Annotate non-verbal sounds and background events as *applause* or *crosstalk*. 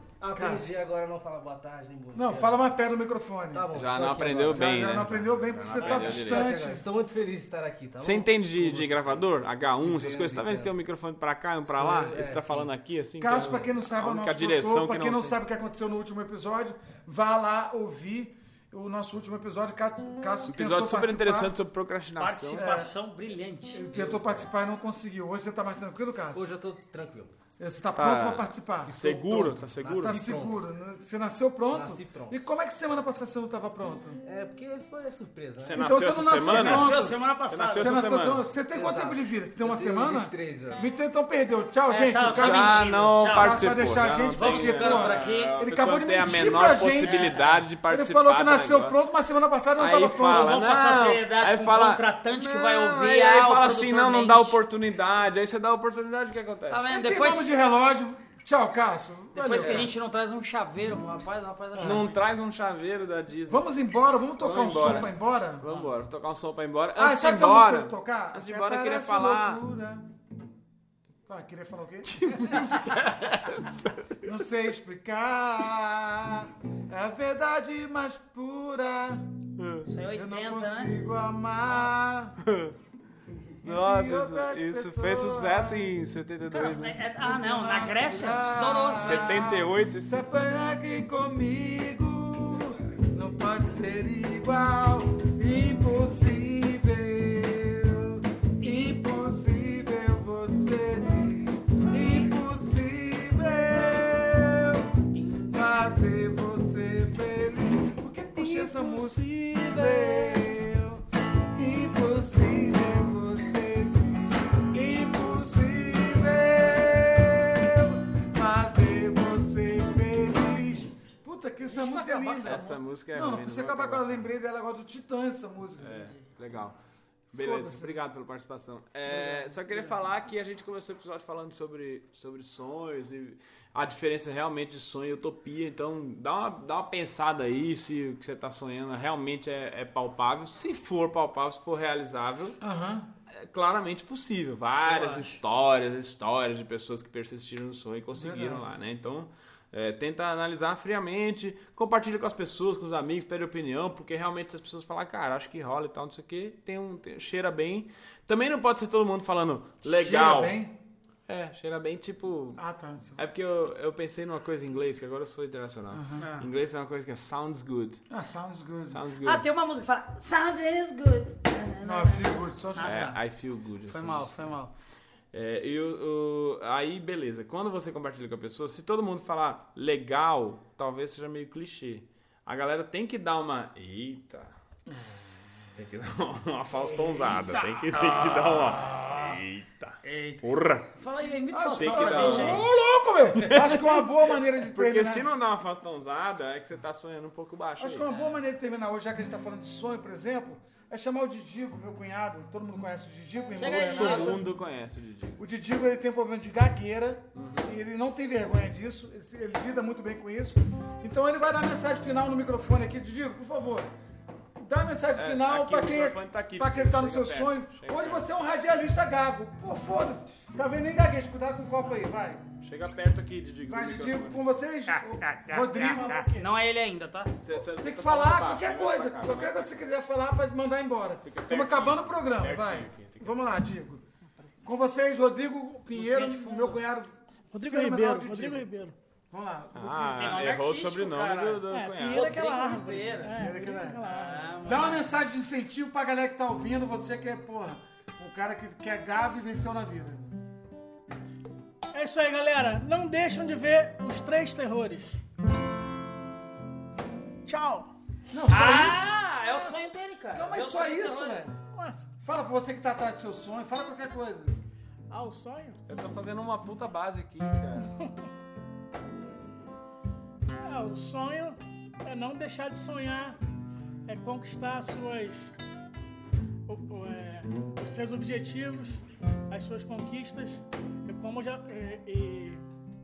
Aprendi agora não fala boa tarde nem boa Não, noite. fala mais perto do microfone. Tá bom, Já estou não aqui aprendeu agora. bem, Já não né? aprendeu bem porque você tá aprendeu direito. Estou aqui agora. distante. Estou muito feliz de estar aqui, tá bom? Você entende de, de Gostei. gravador? H1, essas Entendo, coisas, tá vendo que tem um microfone pra cá e um pra Sim, lá? é, Esse tá sim. falando aqui, assim. que Cássio, é pra quem não sabe, é a o única nosso direção produtor. Pra que quem não não sabe o que aconteceu no último episódio, vá lá ouvir o nosso último episódio. Cá- Cássio tentou Episódio super participar, interessante sobre procrastinação. Participação brilhante. Ele tentou participar e não conseguiu. Hoje você tá mais tranquilo, Cássio? Hoje eu tô tranquilo. Você tá Tá pronto pra participar? Seguro? Tá seguro? Tá Nasci seguro. né? Você nasceu pronto? Nasci pronto. E como é que semana passada você não tava pronto? Então É, porque foi surpresa, Você né? nasceu você essa não nasceu, semana? não. Nasceu semana passada. nasceu Você, essa nasceu, semana. você tem quanto Exato. tempo de vida? Tem uma Eu tenho semana? 23 anos. 23, então perdeu. É, Tchau, gente. tá, o tá cara mentindo. Já não Tchau. participou. Vai deixar já a não gente tem, Vamos ficando né? por aqui. A Ele pessoa acabou de tem a mentir menor pra gente. possibilidade de Ele participar. falou que do nasceu negócio. pronto, mas semana passada não Aí tava fala, pronto. Vamos não, passar seriedade aí com o fala, contratante que vai não, ouvir, Aí, ah, aí o fala assim, produtor não, não mente. dá oportunidade. Aí você dá oportunidade, o que acontece? Tá vendo? Tem nome Depois, de relógio. Tchau, Cássio. depois Valeu. que a gente não traz um chaveiro, o rapaz, o rapaz acha Não ruim. traz um chaveiro da Disney. Vamos embora, vamos tocar Vamos um embora. som pra ir embora? Vamos embora, vou tocar um som pra ir embora. Ah, Antes de ir sabe qual música eu embora, vou tocar? antes de ir embora, eu É, queria parece falar- loucura. Ah, queria falar o quê? *laughs* Não sei explicar É a verdade mais pura. Isso aí é Eu 80, não né? consigo amar. *laughs* nossa, outras isso, isso pessoas. fez sucesso em 72, Cara, né? é- é- ah, não, na Grécia estourou. Ah. isso aí. 78, Se isso apanhar aqui comigo, não pode ser igual. Impossível, impossível você diz. Impossível fazer você feliz. Por que puxei essa música? Impossível, impossível é você diz. Impossível fazer você feliz. Puta, que essa música é linda. essa música é Não, não ruim, precisa vou acabar agora. Eu lembrei dela agora do Titã, essa música. É, legal. Beleza, Foda-se. obrigado pela participação. É, só queria falar que a gente começou o episódio falando sobre, sobre sonhos e a diferença realmente de sonho e utopia. Então, dá uma, dá uma pensada aí se o que você está sonhando realmente é, é palpável. Se for palpável, se for realizável, Aham. é claramente possível. Várias Eu acho. histórias, histórias de pessoas que persistiram no sonho e conseguiram Verdade. lá, né? Então, é, tenta analisar friamente, compartilha com as pessoas, com os amigos, pede opinião, porque realmente se as pessoas falam, cara, acho que rola e tal, não sei o quê, tem um, tem- cheira bem. Também não pode ser todo mundo falando, legal. Cheira bem? É, cheira bem, tipo... Ah, tá. É porque eu, eu pensei numa coisa em inglês, que agora eu sou internacional. Ah. Em inglês é uma coisa que é sounds good. Ah, sounds good. Sounds good. Ah, tem uma música que fala Sounds is good. Não, I feel good, só Ah, justo. tá. É, I feel good. Foi assim, mal, foi mal. É, e o- o- aí, beleza. Quando você compartilha com a pessoa, se todo mundo falar legal, talvez seja meio clichê. A galera tem que dar uma. Eita! É. Tem que dar uma faustãozada. Tem que, tem que dar uma. Eita! Ah. Eita. Porra! Fala aí, imita Ah, o tem Faustão que pra dar gente uma- aí. Ô, louco, velho! Acho que é uma boa maneira de terminar. Porque se não dá uma faustãozada, é que você tá sonhando um pouco baixo. Acho que é aí. uma boa maneira de terminar hoje, já que a gente tá falando de sonho, por exemplo, é chamar o Didigo, meu cunhado. Todo mundo conhece o Didigo, irmão Chega aí, do Didigo. Todo Renato. mundo conhece o Didi. O Didigo ele tem um problema de gagueira e ele não tem vergonha disso, ele, se- ele lida muito bem com isso. Então ele vai dar a mensagem final no microfone aqui. Didigo, por favor, dá a mensagem É, final aqui, pra o quem, microfone tá aqui, pra quem tá no chega seu perto, sonho. chega Hoje perto. você é um radialista gago. Pô, foda-se. Tá vendo nem gaguejo, cuidado com o copo aí, vai. Chega perto aqui, Didi. Vai, Didigo, com vocês, o Rodrigo. Tá, *laughs* Não é ele ainda, tá? Você tem que falar né? qualquer coisa. Qualquer coisa que você quiser falar pra mandar embora. Fica Estamos pertinho, acabando o programa, pertinho vai. aqui, fica- Vamos lá, Digo. Com vocês, Rodrigo Pinheiro, Musiquinha de fundo. meu cunhado. Rodrigo fenomenal Ribeiro, de Rodrigo Digo. Ribeiro. Vamos lá. Tem Ah, nome errou o artístico, sobrenome cara. do, do É, cunhado. Pinheiro é aquela Rodrigo árvore. Ribeiro. É, Pinheiro é aquela árvore. Ah, Dá uma mano. mensagem de incentivo pra galera que tá ouvindo, você que é, porra, um cara que, que é gago e venceu na vida. É isso aí, galera. Não deixam de ver os três terrores. Tchau. Não, só isso. Ah, é o sonho dele, cara. Não, É mas o só sonho isso, dele. velho. Nossa. Fala pra você que tá atrás do seu sonho, fala qualquer coisa. Ah, o sonho? Eu tô fazendo uma puta base aqui, cara. É, o sonho é não deixar de sonhar, é conquistar suas, o- o- é, os seus objetivos, as suas conquistas, e como eu já e, e-